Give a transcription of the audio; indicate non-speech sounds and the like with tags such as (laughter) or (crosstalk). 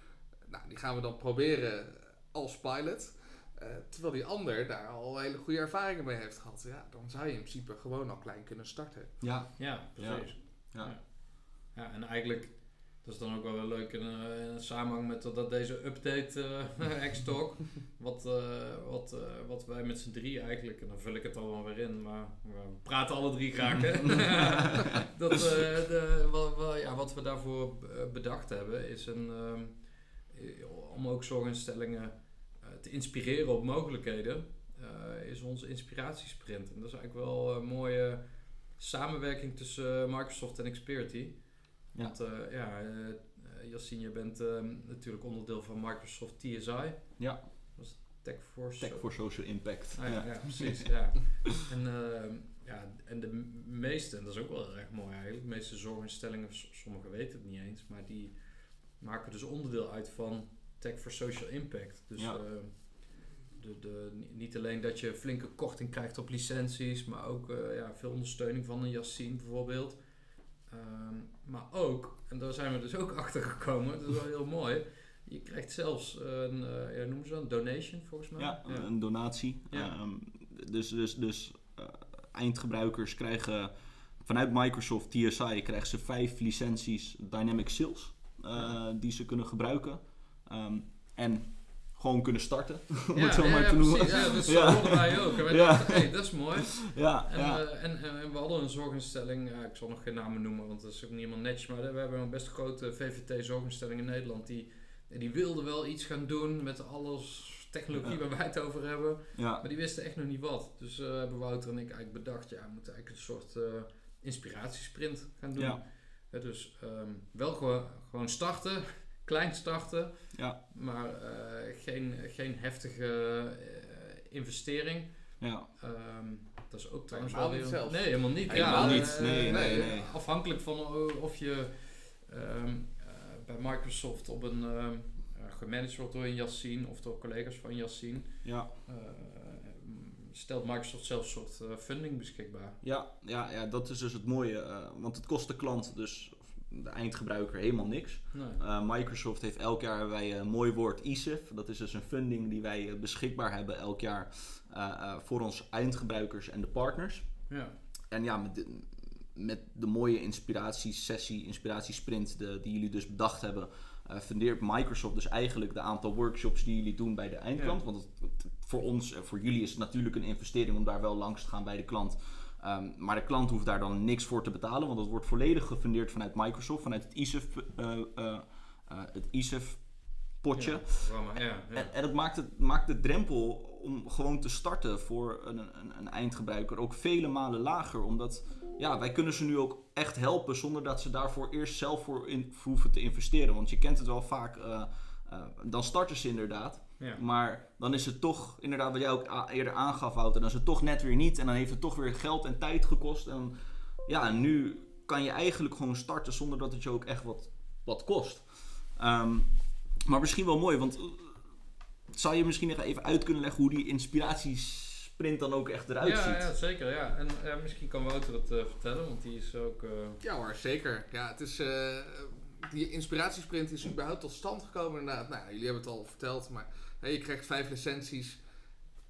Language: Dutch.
nou, die gaan we dan proberen als pilot. Eh, terwijl die ander daar al hele goede ervaringen mee heeft gehad. Ja, dan zou je in principe gewoon al klein kunnen starten. Ja. Ja, precies. Ja. Ja, en eigenlijk, dat is dan ook wel weer leuk in, eh, in samenhang met dat, dat deze update eh (laughs) X-Talk, wat, eh, wat, wat wij met z'n drie eigenlijk, en dan vul ik het allemaal weer in, maar we praten alle drie graag hè. (laughs) dat, de, wat, wat- ja, wat we daarvoor bedacht hebben is een, om ook zorginstellingen te inspireren op mogelijkheden, is onze inspiratiesprint. En dat is eigenlijk wel een mooie samenwerking tussen Microsoft en Xperity. Ja. Want eh, ja, eh, eh, Yassine, je bent ehm, natuurlijk onderdeel van Microsoft TSI. Ja. Tech for Tech for Social Impact. Ah, ja, ja. ja, precies. ja. En, ehm, ja, en de meeste, en dat is ook wel erg mooi eigenlijk, de meeste zorginstellingen, sommigen weten het niet eens, maar die maken dus onderdeel uit van Tech for Social Impact. Dus Ja. ehm, de, de, ni- niet alleen dat je flinke korting krijgt op licenties, maar ook eh, ja, veel ondersteuning van een Yassine bijvoorbeeld. Ehm, maar ook, en daar zijn we dus ook (laughs) achter gekomen, dat is wel heel mooi. Je krijgt zelfs een, eh ja, noemen ze dat, een donation volgens mij. Ja, een donatie. Ja. Ehm, dus dus, dus eh, eindgebruikers krijgen vanuit Microsoft TSI krijgen ze vijf licenties Dynamic Sales eh, die ze kunnen gebruiken. Ehm, en gewoon kunnen starten. (laughs) om Ja, het zo ja, maar te noemen. precies. Ja, dus zo wij ook. En wij dachten, hey, dat is mooi. Ja, En, eh, en, en, en we hadden een zorginstelling, ja, ik zal nog geen namen noemen, want dat is ook niet helemaal netjes, maar we hebben een best grote VVT-zorginstelling in Nederland. Die, die wilde wel iets gaan doen met alles technologie waar wij het over hebben, maar die wisten echt nog niet wat. Dus eh, hebben Wouter en ik eigenlijk bedacht, ja, we moeten eigenlijk een soort eh, inspiratiesprint gaan doen. Dus ehm, wel gewoon, gewoon starten, klein starten, Ja. maar eh, geen, geen heftige eh, investering. ja. Ehm, dat is ook trouwens wel weer... zelfs. Nee, helemaal niet. Helemaal ja, niet. eh, Nee, nee, nee. Afhankelijk van of je ehm, eh, bij Microsoft op een ehm, eh, gemanaged wordt door een Yassine of door collega's van Yassine, Ja. eh, stelt Microsoft zelf een soort eh, funding beschikbaar. Ja, ja, ja, dat is dus het mooie. eh, want het kost de klant, dus de eindgebruiker, helemaal niks. Nee. Eh, Microsoft heeft elk jaar wij een mooi woord ISIF. Dat is dus een funding die wij eh, beschikbaar hebben elk jaar eh, eh, voor onze eindgebruikers en de partners. Ja. En ja, met de, met de mooie inspiratiesessie, inspiratiesprint de, die jullie dus bedacht hebben, eh fundeert Microsoft dus eigenlijk de aantal workshops die jullie doen bij de eindklant. Ja. Want het, voor ons en voor jullie is het natuurlijk een investering om daar wel langs te gaan bij de klant. Ehm, maar de klant hoeft daar dan niks voor te betalen, want dat wordt volledig gefundeerd vanuit Microsoft, vanuit het ISIF, eh, eh, eh, het ISIF potje. Ja, programma, ja, ja. En, en het maakt, het maakt de drempel om gewoon te starten voor een, een, een eindgebruiker ook vele malen lager. Omdat ja, wij kunnen ze nu ook echt helpen zonder dat ze daarvoor eerst zelf voor, in, hoeven te investeren. Want je kent het wel vaak, dan starten ze inderdaad. Ja. Maar dan is het toch, inderdaad wat jij ook eerder aangaf Wouter, dan is het toch net weer niet. En dan heeft het toch weer geld en tijd gekost. En ja, nu kan je eigenlijk gewoon starten zonder dat het je ook echt wat, wat kost. Ehm, maar misschien wel mooi, want eh, zou je misschien nog even uit kunnen leggen hoe die inspiratiesprint dan ook echt eruit ja, ziet? ja, zeker. Ja. En ja, misschien kan Wouter het eh, vertellen, want die is ook... eh, Ja hoor, zeker. Ja, het is, eh, die inspiratiesprint is überhaupt tot stand gekomen inderdaad. Nou, jullie hebben het al verteld, maar je krijgt vijf licenties.